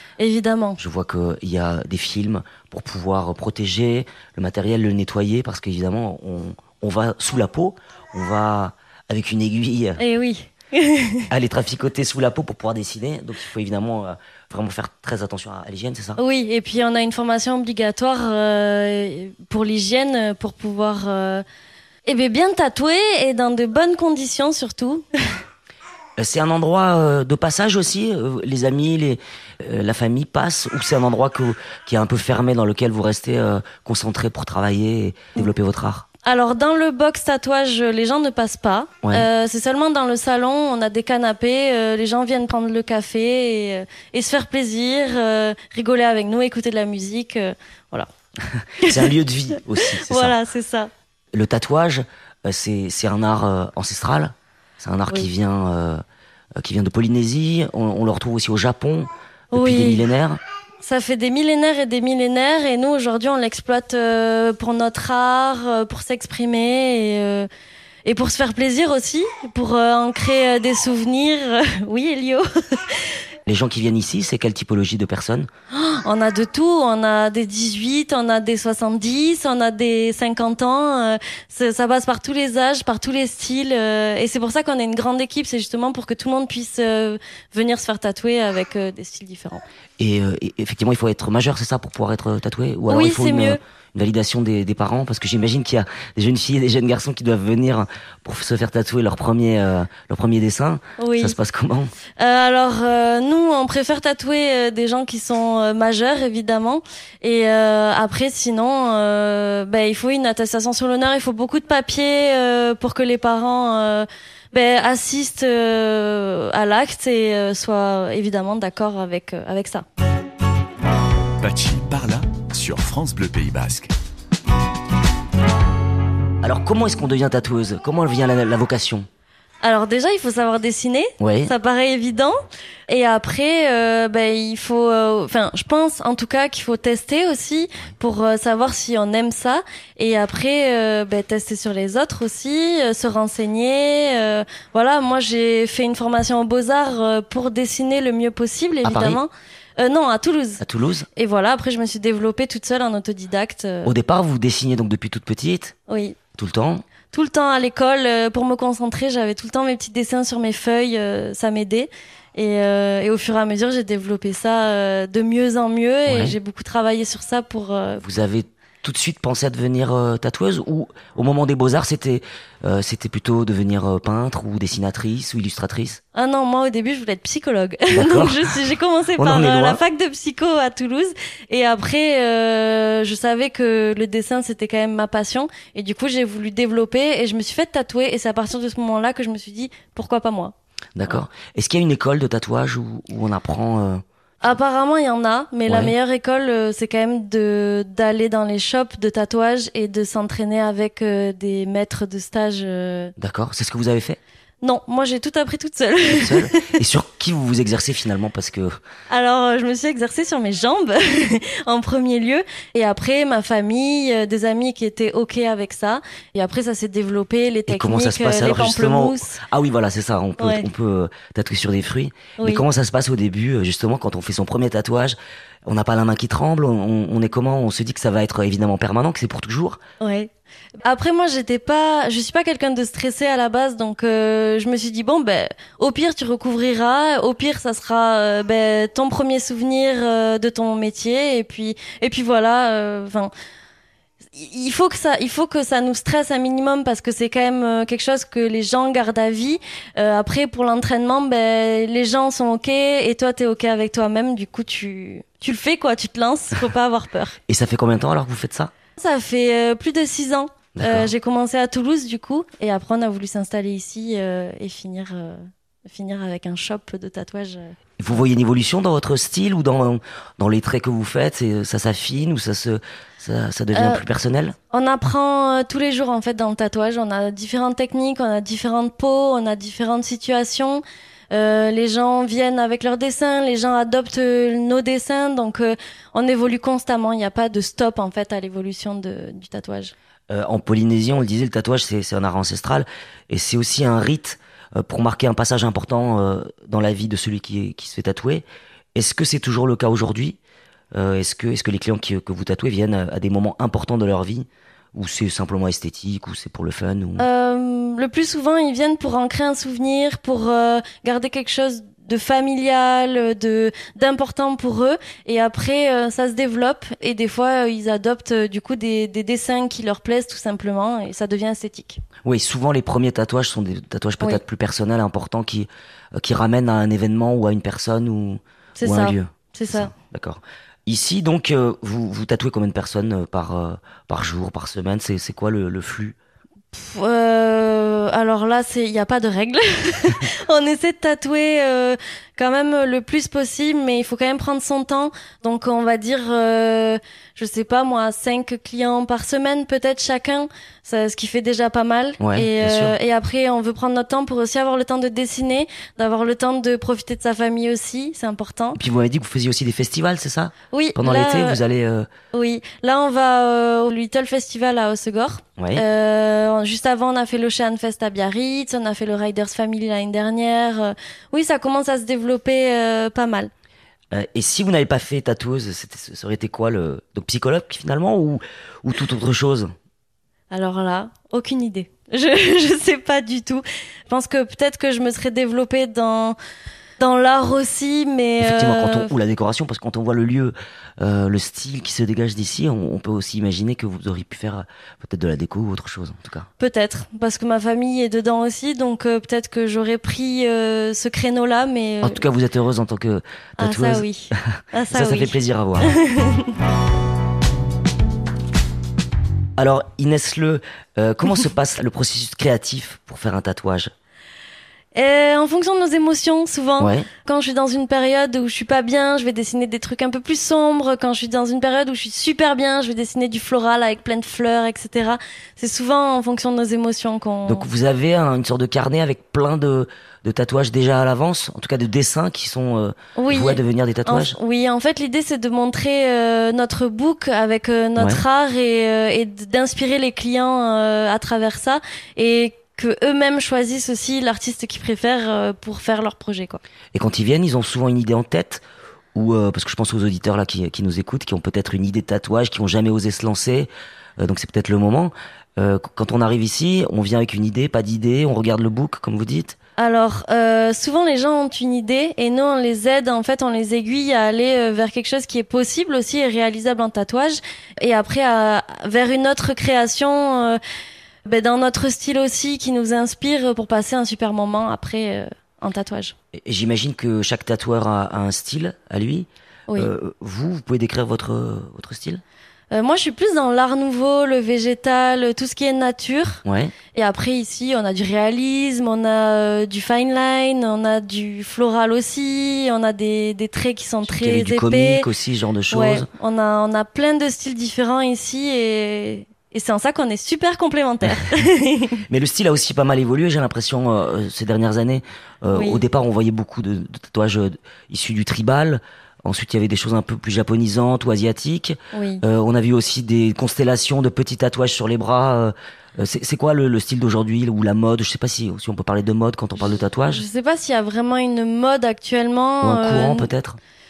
Évidemment. Je vois qu'il y a des films pour pouvoir protéger le matériel, le nettoyer, parce qu'évidemment, on, on va sous la peau, on va avec une aiguille Et oui. aller traficoter sous la peau pour pouvoir dessiner. Donc il faut évidemment euh, vraiment faire très attention à, à l'hygiène, c'est ça? Oui, et puis on a une formation obligatoire euh, pour l'hygiène, pour pouvoir euh, eh bien, bien tatouer et dans de bonnes conditions surtout. Euh, C'est un endroit euh, de passage aussi euh, Les amis, les, la famille passent Ou c'est un endroit que, qui est un peu fermé dans lequel vous restez concentré pour travailler et développer votre art? Alors dans le box tatouage, les gens ne passent pas. Ouais. Euh, c'est seulement dans le salon, on a des canapés, euh, les gens viennent prendre le café et, et se faire plaisir, euh, rigoler avec nous, écouter de la musique. voilà. C'est un lieu de vie aussi, Voilà, c'est ça. Le tatouage, c'est c'est un art ancestral? C'est un art Oui. qui vient qui vient de Polynésie. On, on le retrouve aussi au Japon depuis Oui. des millénaires. Ça fait des millénaires et des millénaires et nous aujourd'hui on l'exploite euh, pour notre art, euh, pour s'exprimer et, euh, et pour se faire plaisir aussi, pour euh, en créer euh, des souvenirs. oui Elio Les gens qui viennent ici, c'est quelle typologie de personnes? On a de tout, on a des 18, on a des 70, on a des 50 ans, euh, ça, passe par tous les âges, par tous les styles euh, et c'est pour ça qu'on est une grande équipe, c'est justement pour que tout le monde puisse euh, venir se faire tatouer avec des styles différents. Et, euh, et effectivement, il faut être majeur, c'est ça, pour pouvoir être tatoué Ou alors Oui, il faut une, mieux. une validation des, des parents Parce que j'imagine qu'il y a des jeunes filles et des jeunes garçons qui doivent venir pour se faire tatouer leur premier, euh, leur premier dessin. Oui. Ça se passe comment Euh, alors euh, nous, on préfère tatouer euh, des gens qui sont euh, majeurs, évidemment. Et euh, après, sinon, euh, ben, il faut une attestation sur l'honneur. Il faut beaucoup de papiers euh, pour que les parents euh, ben, assistent euh, à l'acte et euh, soient évidemment d'accord avec euh, avec ça. Pachi Parla sur France Bleu Pays Basque. Alors comment est-ce qu'on devient tatoueuse? Comment vient la, la vocation? Alors déjà, il faut savoir dessiner. Ouais. Ça paraît évident. Et après, euh, ben, il faut, euh, enfin, je pense en tout cas qu'il faut tester aussi pour euh, savoir si on aime ça. Et après, ben, tester sur les autres aussi, se renseigner. voilà, moi j'ai fait une formation aux Beaux-Arts euh, pour dessiner le mieux possible, À Paris évidemment. Euh, non, à Toulouse. À Toulouse Et voilà, après je me suis développée toute seule en autodidacte. Au départ, vous dessinez donc depuis toute petite, oui. tout le temps. Tout le temps à l'école, euh, pour me concentrer, j'avais tout le temps mes petits dessins sur mes feuilles, euh, ça m'aidait. Et, euh, et au fur et à mesure, j'ai développé ça de mieux en mieux Ouais. et j'ai beaucoup travaillé sur ça pour. Vous avez tout de suite pensé à devenir euh, tatoueuse ou au moment des beaux-arts, c'était euh, c'était plutôt devenir euh, peintre ou dessinatrice ou illustratrice? Ah non, moi au début, je voulais être psychologue. Donc je suis- j'ai commencé par la fac de psycho à Toulouse et après, euh, je savais que le dessin c'était quand même ma passion et du coup, j'ai voulu développer et je me suis fait tatouer et c'est à partir de ce moment-là que je me suis dit pourquoi pas moi? D'accord. Est-ce qu'il y a une école de tatouage où, où on apprend euh, Apparemment, il y en a, mais la meilleure école, euh, c'est quand même de d'aller dans les shops de tatouage et de s'entraîner avec euh, des maîtres de stage. euh. D'accord. C'est ce que vous avez fait? Non, moi j'ai tout appris toute seule. toute seule Et sur qui vous vous exercez finalement Parce que Alors, euh, je me suis exercée sur mes jambes en premier lieu, et après ma famille, euh, des amis qui étaient ok avec ça, et après ça s'est développé, les Et techniques, comment ça se passe euh, les alors, justement ah oui voilà c'est ça. On peut Ouais. on peut tatouer sur des fruits. Mais comment ça se passe au début justement quand on fait son premier tatouage On n'a pas la main qui tremble. On, est comment? On se dit que ça va être évidemment permanent, que c'est pour toujours. Ouais. Après moi j'étais pas, je suis pas quelqu'un de stressé à la base, donc euh, je me suis dit bon ben au pire tu recouvriras, au pire ça sera euh, ben ton premier souvenir euh, de ton métier et puis et puis voilà. euh, Enfin. il faut que ça, il faut que ça nous stresse un minimum parce que c'est quand même euh, quelque chose que les gens gardent à vie. Euh, après, pour l'entraînement, ben les gens sont ok et toi t'es ok avec toi-même. Du coup, tu tu le fais quoi, tu te lances. Faut pas avoir peur. Et ça fait combien de temps alors que vous faites ça? Ça fait euh, plus de six ans. Euh, j'ai commencé à Toulouse du coup, et après on a voulu s'installer ici euh, et finir, finir avec un shop de tatouage. Vous voyez une évolution dans votre style ou dans dans les traits que vous faites? Et ça s'affine ou ça se ça, ça devient plus personnel? On apprend tous les jours en fait dans le tatouage. On a différentes techniques, on a différentes peaux, on a différentes situations. Euh, les gens viennent avec leurs dessins, les gens adoptent euh, nos dessins, donc euh, on évolue constamment. Il n'y a pas de stop en fait à l'évolution du tatouage. Euh, en Polynésie, on le disait, le tatouage, c'est un art ancestral et c'est aussi un rite pour marquer un passage important dans la vie de celui qui, qui se fait tatouer. Est-ce que c'est toujours le cas aujourd'hui? Est-ce que, est que les clients qui, que vous tatouez viennent à, à des moments importants de leur vie? Ou c'est simplement esthétique? Ou c'est pour le fun? Ou... Euh, le plus souvent, ils viennent pour ancrer un souvenir, pour euh, garder quelque chose de familial, de d'important pour eux. Et après, euh, ça se développe. Et des fois, euh, ils adoptent euh, du coup des, des dessins qui leur plaisent tout simplement, et ça devient esthétique. Oui, souvent les premiers tatouages sont des tatouages Oui. peut-être plus personnels, importants, qui, euh, qui ramènent à un événement ou à une personne ou, à ça. un lieu. C'est ça. D'accord. Ici, donc, euh, vous, vous tatouez combien de personnes euh, par, euh, par jour, par semaine? C'est quoi le, le flux? Euh, alors là, il n'y a pas de règle. on essaie de tatouer euh, quand même le plus possible, mais il faut quand même prendre son temps. Donc on va dire, euh, je sais pas moi, cinq clients par semaine peut-être chacun, ça, ce qui fait déjà pas mal. Ouais, et, euh, et après, on veut prendre notre temps pour aussi avoir le temps de dessiner, d'avoir le temps de profiter de sa famille aussi, c'est important. Et puis vous m'avez dit que vous faisiez aussi des festivals, c'est ça? Oui. Pendant l'été, euh, vous allez. euh, Oui, là on va euh, au Little Festival à Hossegor. Ouais. Euh, juste avant, on a fait l'Ocean Fest à Biarritz, on a fait le Riders Family l'année dernière. Euh, oui, ça commence à se développer euh, pas mal. Euh, et si vous n'avez pas fait tatoueuse, ça aurait été quoi le donc psychologue finalement ou ou toute autre chose? Alors là, aucune idée. Je je sais pas du tout. Je pense que peut-être que je me serais développée dans dans l'art aussi, mais Effectivement, euh, quand on ou la décoration, parce que quand on voit le lieu, euh, le style qui se dégage d'ici, on, on peut aussi imaginer que vous auriez pu faire euh, peut-être de la déco ou autre chose en tout cas. peut-être parce que ma famille est dedans aussi, donc euh, peut-être que j'aurais pris euh, ce créneau-là, mais En tout cas, vous êtes heureuse en tant que ah tatoueuse. ça oui, ah, Ça, ça oui. fait plaisir à voir. Alors, Inès Le, euh, comment se passe le processus créatif pour faire un tatouage? Euh, en fonction de nos émotions, souvent. Ouais. Quand je suis dans une période où je suis pas bien, je vais dessiner des trucs un peu plus sombres. Quand je suis dans une période où je suis super bien, je vais dessiner du floral avec plein de fleurs, etc. C'est souvent en fonction de nos émotions qu'on. Donc, vous avez un- une sorte de carnet avec plein de, de tatouages déjà à l'avance, en tout cas de dessins qui sont euh, oui. voués à devenir des En- tatouages. oui, en fait, l'idée c'est de montrer euh, notre book avec euh, notre art et, euh, et d'inspirer les clients euh, à travers ça et que eux-mêmes choisissent aussi l'artiste qu'ils préfèrent euh, pour faire leur projet, quoi. Et quand ils viennent, ils ont souvent une idée en tête ou euh, parce que je pense aux auditeurs là qui, qui nous écoutent, qui ont peut-être une idée de tatouage, qui ont jamais osé se lancer. Euh, donc c'est peut-être le moment. Euh, qu- quand on arrive ici, on vient avec une idée, pas d'idée, on regarde le book comme vous dites. Alors, euh, souvent les gens ont une idée et nous on les aide, en fait on les aiguille à aller euh, vers quelque chose qui est possible aussi et réalisable en tatouage et après à, vers une autre création euh, ben, dans notre style aussi qui nous inspire pour passer un super moment après euh, en tatouage. Et J'imagine que chaque tatoueur a, a un style à lui. Oui. Euh, vous, vous pouvez décrire votre votre style? Euh, moi je suis plus dans l'art nouveau, le végétal, tout ce qui est nature. Ouais. Et après ici, on a du réalisme, on a euh, du fine line, on a du floral aussi, on a des, des traits qui sont très avait du épais. comique aussi, ce genre de choses. Ouais, on a on a plein de styles différents ici et et c'est en ça qu'on est super complémentaires. Mais le style a aussi pas mal évolué, j'ai l'impression, euh, ces dernières années. Euh, Oui. Au départ, on voyait beaucoup de, de tatouages euh, issus du tribal. Ensuite, il y avait des choses un peu plus japonisantes ou asiatiques. oui. On a vu aussi des constellations de petits tatouages sur les bras. C'est quoi le, le style d'aujourd'hui ou la mode? Je sais pas si, si on peut parler de mode quand on parle de Je tatouage. sais pas s'il y a vraiment une mode actuellement. Ou un courant peut-être